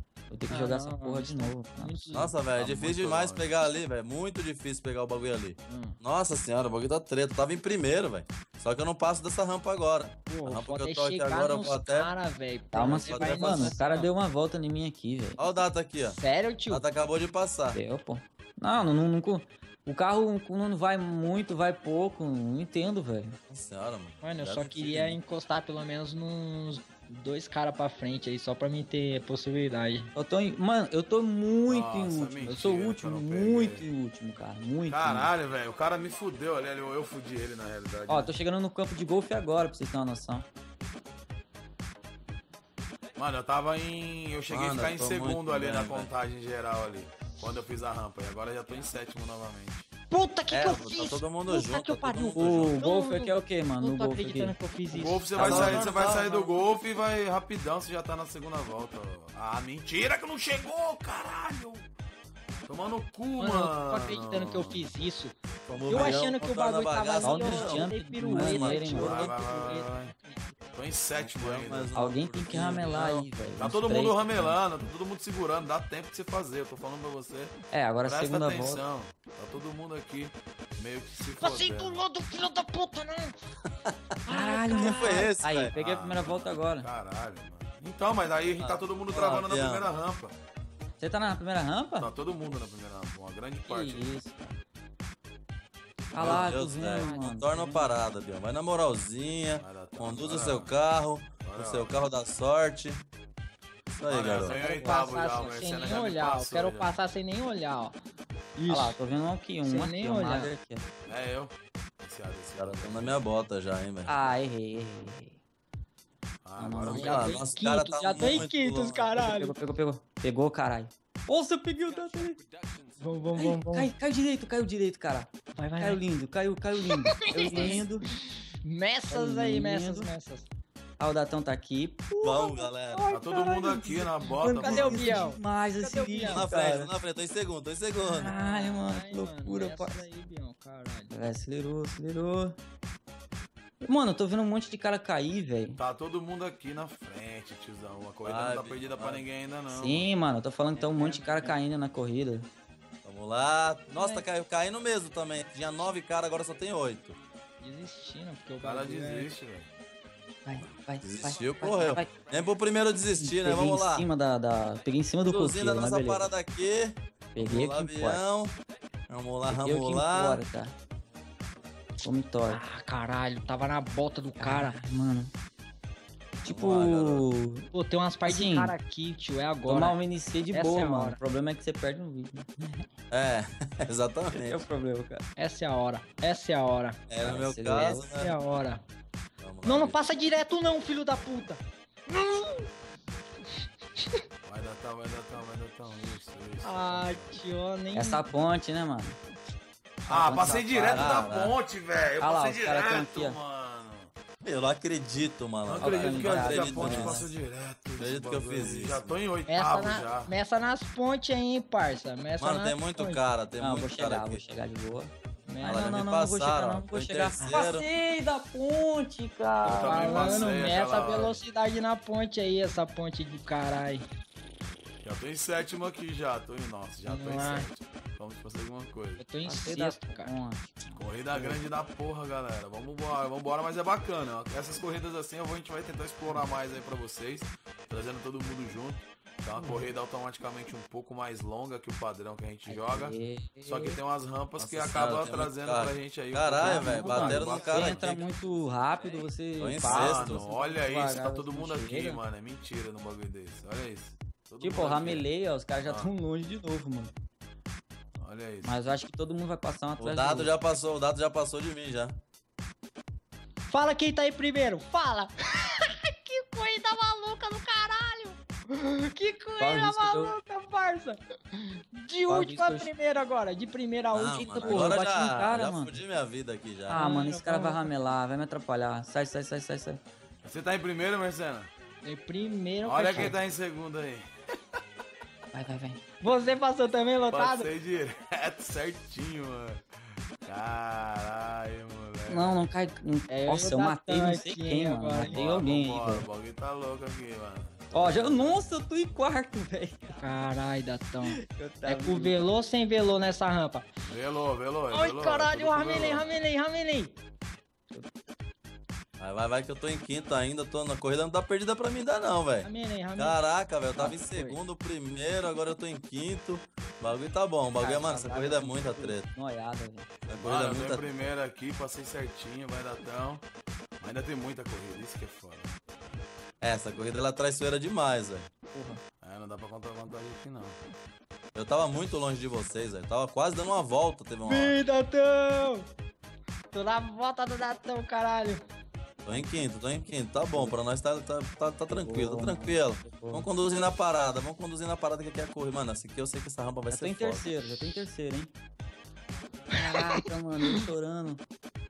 Vou ter que Ah, jogar não, essa porra de novo. cara. muito- Nossa, velho, é Tá difícil demais longe. pegar ali, velho. Muito difícil pegar o bagulho ali. Hum. Nossa senhora, o bagulho tá treta. Eu tava em primeiro, velho. Só que eu não passo dessa rampa agora. Pô, A rampa que eu tô aqui agora, eu vou até- cara, velho. Calma, Você vai mano, passar. o cara deu uma volta em mim aqui, velho. Olha o data aqui, ó. Sério, O tio? data acabou de passar. Deu, pô. Não, não, não, não- O carro não vai muito, vai pouco. Não entendo, velho. Senhora, mano. Mano, eu só queria encostar pelo menos nos dois caras pra frente aí, só pra mim ter possibilidade. Eu tô em... Mano, eu tô muito Nossa, em último. mentira eu sou último, muito em último, cara. Muito. Caralho, velho. O cara me fudeu ali. Eu, eu fudi ele na realidade. Ó, tô chegando no campo de golfe agora, pra vocês terem uma noção. Mano, eu tava em. Eu cheguei Mano, a ficar em segundo ali bem, na contagem geral ali. Quando eu fiz a rampa. E agora já tô em sétimo novamente. Puta, que É, que eu tá fiz? todo mundo Puta junto, que eu tá todo pariu. O golfe aqui é o que, mano? Não No tô acreditando aqui. que eu fiz O isso. golfe você Tá vai sair, você vai sair do golfe e vai rapidão, você já tá na segunda volta. Ah, mentira que não chegou, caralho! Tomando o cu, Mano, mano. eu tô acreditando que eu fiz isso. Como Eu achando que o bagulho tava o Cristiano, eu dei eu pirueta. Tô em sétimo Bião, ainda. Alguém tem que ramelar Bião. aí, velho. Tá todo mundo ramelando, tá todo mundo segurando, dá tempo de você fazer. Eu tô falando pra você. É, agora a Presta segunda volta. atenção. Tá todo mundo aqui meio que se Você fodendo. empurrou do filho da puta, não! Caralho, mano. foi esse, Aí, velho? peguei a primeira volta agora. Caralho, mano. Então, mas aí a gente tá todo mundo travando na primeira rampa. Você tá na primeira rampa? Tá todo mundo na primeira rampa, uma grande Que parte. isso, cara. Ah lá, Deus, velho, mano. Não torna uma parada, Bião. Vai na moralzinha, tempo. conduz o seu carro, o seu carro da sorte. Isso aí, garoto. é Quero passar sem, sem nem me olhar. Eu passou quero já. passar sem nem olhar, ó. Olha lá, tô vendo aqui, um Sem aqui, nem um olhar. Aqui. É eu. Esse cara, esse estão na minha bota já, hein, velho. Ah, errei, errei, errei. Ah, agora Vamos Já cara tá já tô em muito quinto, longe. caralho. Pegou, pegou, pegou. Pegou, caralho. Nossa, eu peguei o dado ali. Vamos, vamos, vamos, vamos. cai, cai direito, caiu direito, cara. Vai, vai, Caiu vai. lindo, caiu, caiu lindo. Caiu lindo. Messas aí, Lindo. messas, messas. Ah, o Datão tá aqui. Vamos, galera. Tá todo mundo aqui na bota, Mano, cadê mano. o Biel? Demais esse o vídeo, Biel? Na frente, na frente, tô em segundo, tô em segundo. Caralho, mano, Ai, que loucura, mano, pai. aí, Bião, caralho. Vai, acelerou, acelerou. Mano, eu tô vendo um monte de cara cair, velho. Tá todo mundo aqui na frente, tiozão. A corrida não tá perdida pra vai. ninguém ainda não. Sim, mano, eu tô falando que tem um monte de cara caindo na corrida. Vamos lá. Nossa, tá caiu- caindo mesmo também. Tinha nove caras, agora só tem oito. Desistindo, porque o O cara é- desiste, velho. Vai, vai, Desistiu, vai, correu. vai. Nem pro primeiro desistir, né? Peguei Vamos em lá. cima da, da... Peguei em cima do Conduzindo coqueiro, a mas nossa parada aqui. Peguei o avião. Vamos lá, Peguei vamos lá. importa, tá? Como torre. Ah, caralho, tava na bota do cara. Mano. Tipo, lá, Pô, tem umas partes de Assim, cara aqui, tio, é agora. tomar um NC de Essa boa, é mano. O problema é que você perde no vídeo. É, Esse é o exatamente. problema, cara. Essa é a hora, essa é a hora, Era o meu caso, essa é né? a hora. Vamos lá, Não, não passa direto não, filho da puta. Vai dar tal, vai dar tal, vai dar tal. Isso, isso. Ah, tio, nem... Essa ponte, né, mano? Ah, passei direto parada. da ponte, velho. Eu Ah passei direto, mano. Eu não acredito, mano. Não acredito que cara, a, que a acredito ponte passou direto. Acredito que eu fiz isso. Já tô em oitavo na, já. meça nas pontes aí, hein, parça. Meça Mano, nas tem muito pontes. cara, tem Não, muito vou cara chegar, vou aqui. chegar de boa. Ah, não, me não, não vou chegar, passaram, não, vou chegar. terceiro. Passei da ponte, Eu cara. também Falando, passei meça a aquela hora. velocidade na ponte aí, essa ponte de caralho. Já tô em sétimo aqui já. Tô em nossa, já tô em Ah. sétimo. Vamos fazer alguma coisa. Eu tô em Passei da sexto, cara. Corrida grande da porra, galera. Vamos embora, vamos embora, mas é bacana. ó. Essas corridas assim vou- a gente vai tentar explorar mais aí pra vocês, trazendo todo mundo junto. Então a corrida automaticamente um pouco mais longa que o padrão que a gente joga. Aê. Só que tem umas rampas que Nossa acabam senhora, tem muito trazendo cara. pra gente aí. Caralho, velho, bateram no cara Você entra aqui. muito rápido, você Tô em passa, sexto. Mano, você olha devagar, isso, tá todo mundo aqui, chega. mano. É mentira no bagulho desse. Olha isso. Todo Tipo, ramelei, ó, os caras já Ah. estão longe de novo, mano. Olha isso. Mas eu acho que todo mundo vai passar um O atrás dado do já passou, o dado já passou de mim já. Fala quem tá aí primeiro, fala! que corrida maluca do caralho! Que corrida que eu- maluca, parça! De Qual última a eu- primeira agora, de primeira a Ah, última. mano, porra, eu bati já, no cara, já mano. fudi minha vida aqui já. Ah, mano, Mano, esse cara vai ramelar, vai me atrapalhar. Sai, sai, sai, sai, sai. Você tá em primeiro, Marcelo? Em primeiro, Olha quem tá em segundo aí. Vai, vai, vai. Você passou também, lotado? Passei direto, certinho, mano. Caralho, moleque. Não, não cai. não- É, Nossa, eu eu matei não sei quem, mano. agora, Matei alguém velho. O bagulho tá louco aqui, mano. Ó, já. Nossa, eu tô em quarto, velho. Caralho, Datão. É com velô ou sem velô nessa rampa? Velô, velô. é Ai, velô, caralho, é ramelei, ramelei, ramelei. Vai, vai, vai que eu tô em quinto ainda, tô na corrida não tá perdida pra mim ainda não, velho. Caraca, velho, eu tava em segundo, primeiro, agora eu tô em quinto. O bagulho tá bom, o bagulho é, mano, essa tá corrida é muita treta. Noiada, velho. Essa corrida Mano, é eu tô muita em primeiro aqui, passei certinho, vai dar tão. Mas ainda tem muita corrida, isso que é foda. É, essa corrida ela é traiçoeira demais, velho. Porra. É, não dá pra contar vantagem aqui não. Eu tava muito longe de vocês, velho. Tava quase dando uma volta, teve uma hora. Vem, Datão! Tô na volta do Datão, caralho. Tô em quinto, tô em quinto. Tá bom, pra nós tá, tá, tá, tá tranquilo, tá tranquilo. Boa. Vamos conduzir na parada, vamos conduzir na parada que aqui é a corrida. Mano, essa aqui eu sei que essa rampa vai Já tô ser em foda. terceiro, já tô em terceiro, hein? Caraca, mano, eu chorando.